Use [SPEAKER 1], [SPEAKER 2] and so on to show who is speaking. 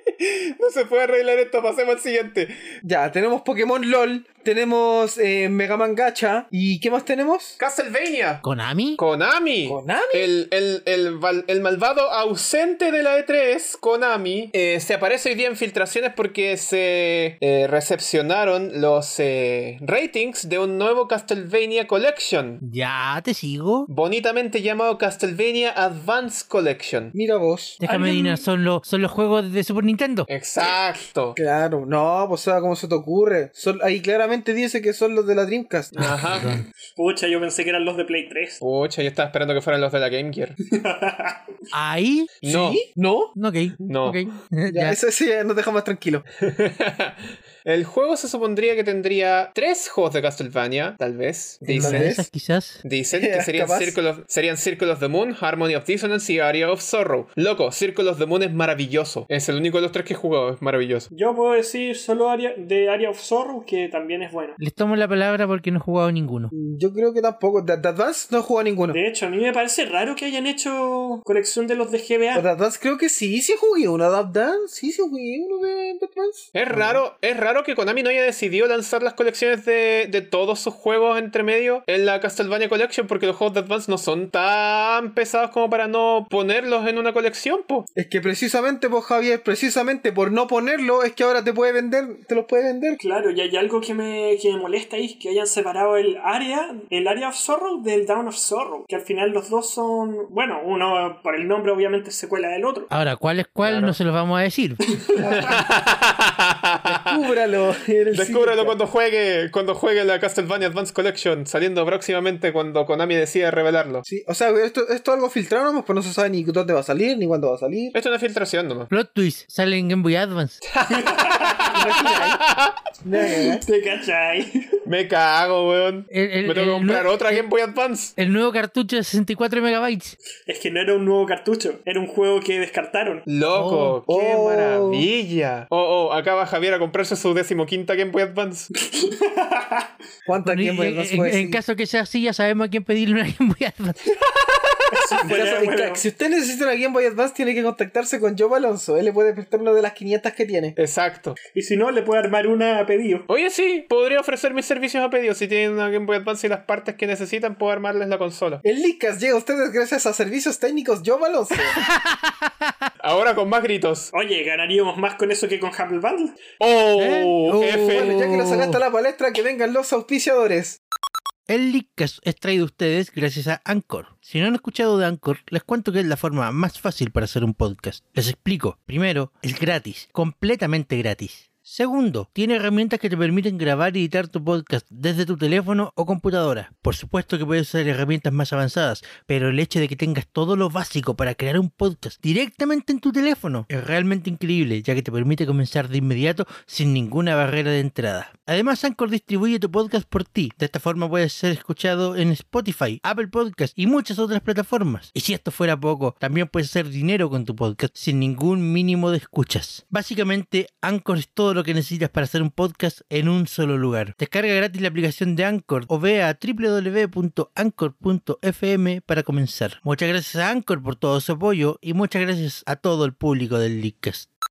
[SPEAKER 1] No se puede arreglar esto. Pasemos al siguiente.
[SPEAKER 2] Ya, tenemos Pokémon LOL. Tenemos eh, Mega Man Gacha. ¿Y qué más tenemos?
[SPEAKER 1] Castlevania.
[SPEAKER 3] ¿Konami?
[SPEAKER 1] Konami.
[SPEAKER 2] Konami.
[SPEAKER 1] El, el, el, val- el malvado ausente de la E3, Konami, eh, se aparece hoy día en filtraciones porque se eh, recepcionaron los eh, ratings de un nuevo Castlevania Collection.
[SPEAKER 3] Ya, te sigo.
[SPEAKER 1] Bonitamente llamado Castlevania Advance Collection.
[SPEAKER 2] Mira vos.
[SPEAKER 3] Déjame
[SPEAKER 4] ¿Alguien-
[SPEAKER 3] adivinar, son, los son los juegos de Super Nintendo.
[SPEAKER 1] Eh. Exacto.
[SPEAKER 2] Claro, no, pues ¿sabes cómo se te ocurre? Son- ahí claramente dice que son los de la Dreamcast.
[SPEAKER 3] Ah,
[SPEAKER 1] Ajá.
[SPEAKER 4] pucha, yo pensé que eran los de Play 3.
[SPEAKER 1] Pucha, yo estaba esperando que fueran los de la Game Gear.
[SPEAKER 3] Ahí.
[SPEAKER 1] No.
[SPEAKER 2] ¿Sí? ¿No?
[SPEAKER 3] Ok.
[SPEAKER 1] No.
[SPEAKER 3] ok.
[SPEAKER 2] Ya,
[SPEAKER 3] Ya.
[SPEAKER 2] eso sí ya nos deja más tranquilo.
[SPEAKER 1] El juego se supondría que tendría tres juegos de Castlevania, tal vez.
[SPEAKER 3] Una
[SPEAKER 1] Dicen.
[SPEAKER 3] de esas quizás.
[SPEAKER 1] Dicen que
[SPEAKER 2] Eras
[SPEAKER 1] serían
[SPEAKER 2] capaz.
[SPEAKER 1] Circle, of, serían Circle of the Moon, Harmony of Dissonance y Area of Sorrow. Loco, Circle of the Moon es maravilloso. Es el único de los tres que he jugado, es maravilloso.
[SPEAKER 4] Yo puedo decir solo área de Area of Zorro, que también es bueno.
[SPEAKER 3] Les tomo la palabra porque no he jugado ninguno.
[SPEAKER 2] Yo creo que tampoco. De, de Advance no he jugado ninguno.
[SPEAKER 4] De hecho, a mí me parece raro que hayan hecho colección de los de
[SPEAKER 2] O de
[SPEAKER 4] GBA.
[SPEAKER 2] Advance creo que sí, sí jugué uno de Advance. Sí, sí jugué uno de, de Advance.
[SPEAKER 3] ¿Eh?
[SPEAKER 1] Es raro, es raro que Konami no haya decidido lanzar las colecciones de, de todos sus juegos entre medio en la Castlevania Collection porque los juegos de Advance no son tan pesados como para no ponerlos en una colección, po.
[SPEAKER 2] Es que precisamente, pues Javier, precisamente por no ponerlo, es que ahora te puede vender, te los puede vender.
[SPEAKER 4] Claro, y hay algo que me, que me molesta ahí, que hayan separado el área, el Area of Zorro del Down of Zorro, que al final los dos son, bueno, uno por el nombre obviamente es secuela del otro.
[SPEAKER 3] Ahora, ¿cuál es cuál?
[SPEAKER 1] Claro.
[SPEAKER 3] No se los vamos a decir. Ah.
[SPEAKER 2] Descúbralo. en el
[SPEAKER 1] Descúbrelo
[SPEAKER 2] sitio.
[SPEAKER 1] cuando juegue, cuando juegue la Castlevania Advance Collection, saliendo próximamente cuando Konami decida revelarlo.
[SPEAKER 2] Sí, o sea, esto, esto es algo filtrado nomás, pues no se sabe ni dónde va a salir, ni cuándo va a salir.
[SPEAKER 1] Esto es una filtración nomás.
[SPEAKER 3] Plot twist, sale en Game Boy Advance.
[SPEAKER 2] Ya, ya, ya.
[SPEAKER 4] ¿Te cachai?
[SPEAKER 1] Me cago, weón.
[SPEAKER 3] El- el-
[SPEAKER 1] Me tengo que
[SPEAKER 3] el
[SPEAKER 1] comprar
[SPEAKER 3] nue-
[SPEAKER 1] otra Game Boy Advance.
[SPEAKER 3] El nuevo cartucho de 64 megabytes.
[SPEAKER 4] Es que no era un nuevo cartucho, era un juego que descartaron.
[SPEAKER 1] Loco,
[SPEAKER 2] Oh.
[SPEAKER 1] qué
[SPEAKER 2] Oh.
[SPEAKER 1] maravilla. Oh, oh, acá va Javier a comprarse su decimoquinta Game Boy Advance.
[SPEAKER 2] ¿Cuánto
[SPEAKER 3] Y-
[SPEAKER 2] tiempo
[SPEAKER 3] y- en, en caso que sea así, ya sabemos a quién pedirle una Game Boy Advance.
[SPEAKER 4] Fuera de huevo.
[SPEAKER 2] Si usted necesita una Game Boy Advance, tiene que contactarse con Joe Alonso. Él le puede prestar una de las 500 que tiene.
[SPEAKER 1] Exacto.
[SPEAKER 4] Y si no, le puedo armar una a pedido.
[SPEAKER 1] Oye, sí, podría ofrecer mis servicios a pedido. Si tienen una Game Boy Advance y las partes que necesitan, puedo armarles la consola.
[SPEAKER 2] El Licas llega a ustedes gracias a servicios técnicos Joe Alonso.
[SPEAKER 1] Ahora con más gritos.
[SPEAKER 4] Oye, ganaríamos más con eso que con Humble Bundle.
[SPEAKER 1] Oh,
[SPEAKER 3] ¿Eh? Oh.
[SPEAKER 1] F.
[SPEAKER 2] bueno, ya que lo sacaste a la palestra, que vengan los auspiciadores.
[SPEAKER 3] El Leadcast es traído a ustedes gracias a Anchor. Si no han escuchado de Anchor, les cuento que es la forma más fácil para hacer un podcast. Les explico. Primero, es gratis, completamente gratis. Segundo, tiene herramientas que te permiten grabar y editar tu podcast desde tu teléfono o computadora. Por supuesto que puedes usar herramientas más avanzadas, pero el hecho de que tengas todo lo básico para crear un podcast directamente en tu teléfono es realmente increíble, ya que te permite comenzar de inmediato sin ninguna barrera de entrada. Además, Anchor distribuye tu podcast por ti. De esta forma puedes ser escuchado en Spotify, Apple Podcast y muchas otras plataformas. Y si esto fuera poco, también puedes hacer dinero con tu podcast sin ningún mínimo de escuchas. Básicamente, Anchor es todo lo que necesitas para hacer un podcast en un solo lugar. Descarga gratis la aplicación de Anchor o ve a www.anchor.fm para comenzar. Muchas gracias a Anchor por todo su apoyo y muchas gracias a todo el público del Leadcast.